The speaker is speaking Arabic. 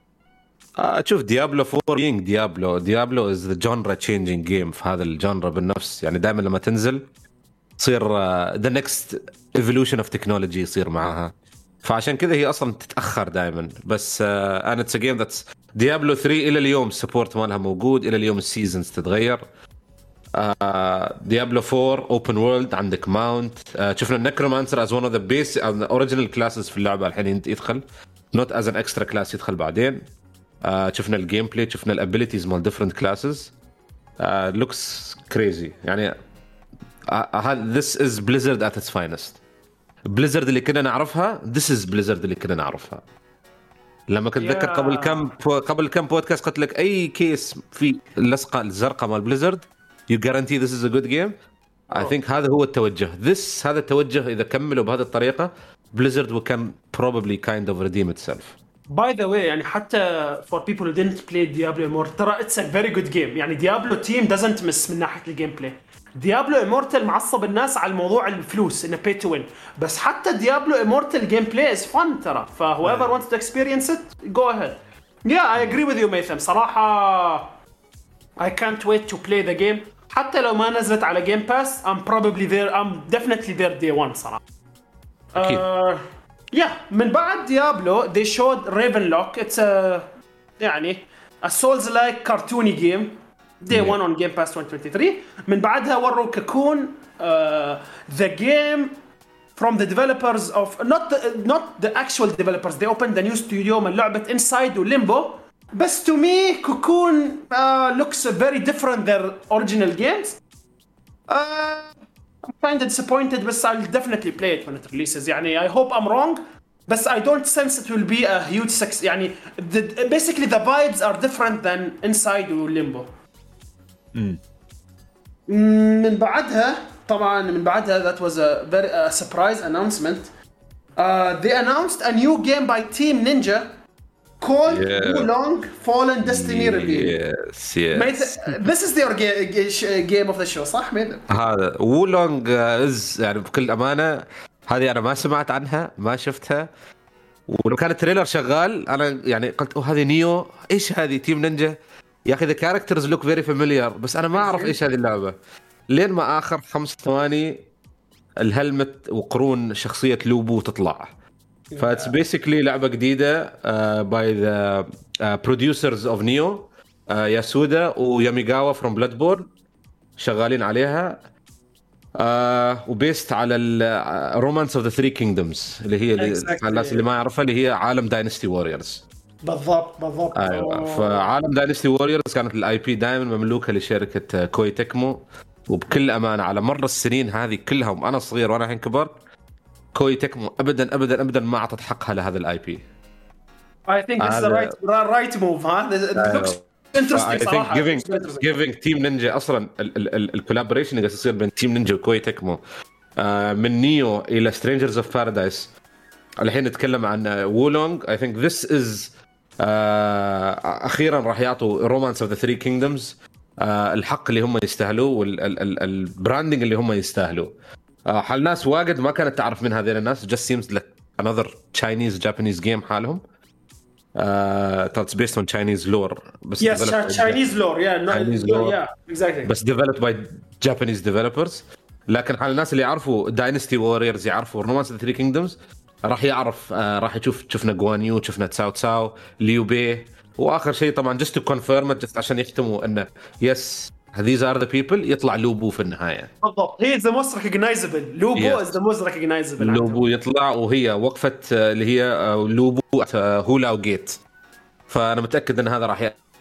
آه، شوف ديابلو 4 being ديابلو ديابلو از ذا جونرا تشينجينج جيم في هذا الجونرا بالنفس. يعني دائما لما تنزل تصير ذا نكست ايفولوشن اوف تكنولوجي يصير معاها فعشان كذا هي أصلا تتأخر دائما. بس أنا اتس جيم ذاتس ديابلو 3 إلى اليوم السبورت مالها موجود. إلى اليوم السيزونز تتغير. ديابلو 4 اوبن وورلد عندك ماونت شفنا النكرومانسر از ون اوف ذا بيس اوريجينال كلاسز في اللعبة. الحين يدخل. نوت از ان اكسترا كلاس يدخل بعدين. آه، شفنا الجيم بلاي شفنا الابيلتيز مال ديفرنت كلاسز لوكس كريزي يعني ذس از بليزرد ات اتس فاينست بليزرد اللي كنا نعرفها ذس از بليزرد اللي كنا نعرفها. لما كنت أتذكر Yeah. قبل كم قبل كم بودكاست قلت لك أي كيس في اللصقه الزرقاء مال بليزرد يو جارانتي ذس از ا جود جيم اي ثينك هذا هو التوجه. ذس هذا التوجه إذا كملوا بهذه الطريقة بليزرد will can probably kind of redeem By the way يعني حتى for people who didn't play Diablo Immortal ترى it's a very good game يعني Diablo team doesn't miss من ناحية الجيم بلاي Diablo Immortal معصب الناس على الموضوع الفلوس انه pay to win بس حتى Diablo Immortal game play is fun ترى ف whoever wants to experience it go ahead yeah I agree with you ميثم صراحة I can't wait to play the game حتى لو ما نزلت على جيم باس I'm probably there I'm definitely there day one صراحة أكيد. آه، yeah من بعد ديابلو they showed Ravenlock. It's a يعني a souls like cartoony game. Day yeah. one on Game Pass 2023 من بعدها وروا ككون uh, the game from the developers of not the, not the actual developers. They opened a new studio من لعبة Inside و Limbo. بس to me كوكون uh, looks very different than original games. Uh, I'm kind of disappointed, but I'll definitely play it when it releases. يعني I hope I'm wrong, but I don't sense it will be a huge success. يعني the, basically the vibes are different than Inside or Limbo. Hmm. Mm, من بعدها طبعا من بعدها that was a very a surprise announcement. Uh, they announced a new game by Team Ninja called Yeah. Wulong Fallen Destiny Revealed. yes. Yes Mate, this is sh- game of the show صح ميثم؟ هذا وولونج از يعني بكل أمانة هذه أنا ما سمعت عنها ما شفتها. ولو كان التريلر شغال أنا يعني قلت أوه هذه نيو إيش هذه؟ تيم نينجا يا أخي ذا كاركترز لوك فيري فاميليار بس أنا ما أعرف إيش هذه اللعبة. لين ما آخر خمس ثواني الهلمت وقرون شخصية لوبو تطلع. فاتس بيسكلي لعبة جديدة باي ذا بروديوسرز اوف نيو ياسودا وياميغاوا فروم بلاد بورن شغالين عليها آه وبيست على الرومانس اوف ذا ثري كينجدومز اللي هي Exactly. الناس اللي ما يعرفها اللي هي عالم داينستي ووريرز بالضبط بالضبط أيوه. فعالم داينستي ووريرز كانت الاي بي دائما مملوكة لشركة كوي تكمو وبكل أمانة على مر السنين هذه كلها وأنا صغير وأنا الحين كبرت كوي تكمو ابدا ابدا ابدا ما أعطت حقها لهذا الاي بي I think it's the right right move ها؟ It looks interesting I think صراحة. giving giving تيم نينجا أصلا الكولابوريشن اللي قاعد يصير بين تيم نينجا وكوي تكمو آه، من نيو إلى سترينجرز اوف بارادايس الحين نتكلم عن وولونج اي ثينك ذس از أخيرا راح يعطوا رومانس اوف ذا ثري كينجدومز الحق اللي هم يستاهلوه والبراندنج اللي هم يستاهلوه. حال ناس واجد ما كانت تعرف من هذين الناس؟ Just seems like another Chinese Japanese game حالهم. it's based on Chinese lore. بس lore yeah no, Chinese lore. yeah exactly. بس developed by Japanese developers. لكن على الناس اللي يعرفوا داينستي ووريرز يعرفوا رومانس ذا ثري كينجدومز راح يعرف آه راح يشوف شفنا جوانيو شفنا تساو تساو ليو بي وآخر شيء طبعا جست تو كونفيرم جست عشان يختموا إنه يس هذيز ار ذا بيبل يطلع لوبو في النهاية. بالضبط. هي ذا موست ريكوجنايزبل لوبو از ذا موست ريكوجنايزبل لوبو يطلع وهي وقفه آه، اللي هي آه، لوبو آه، هولاو جيت فأنا متأكد إن هذا راح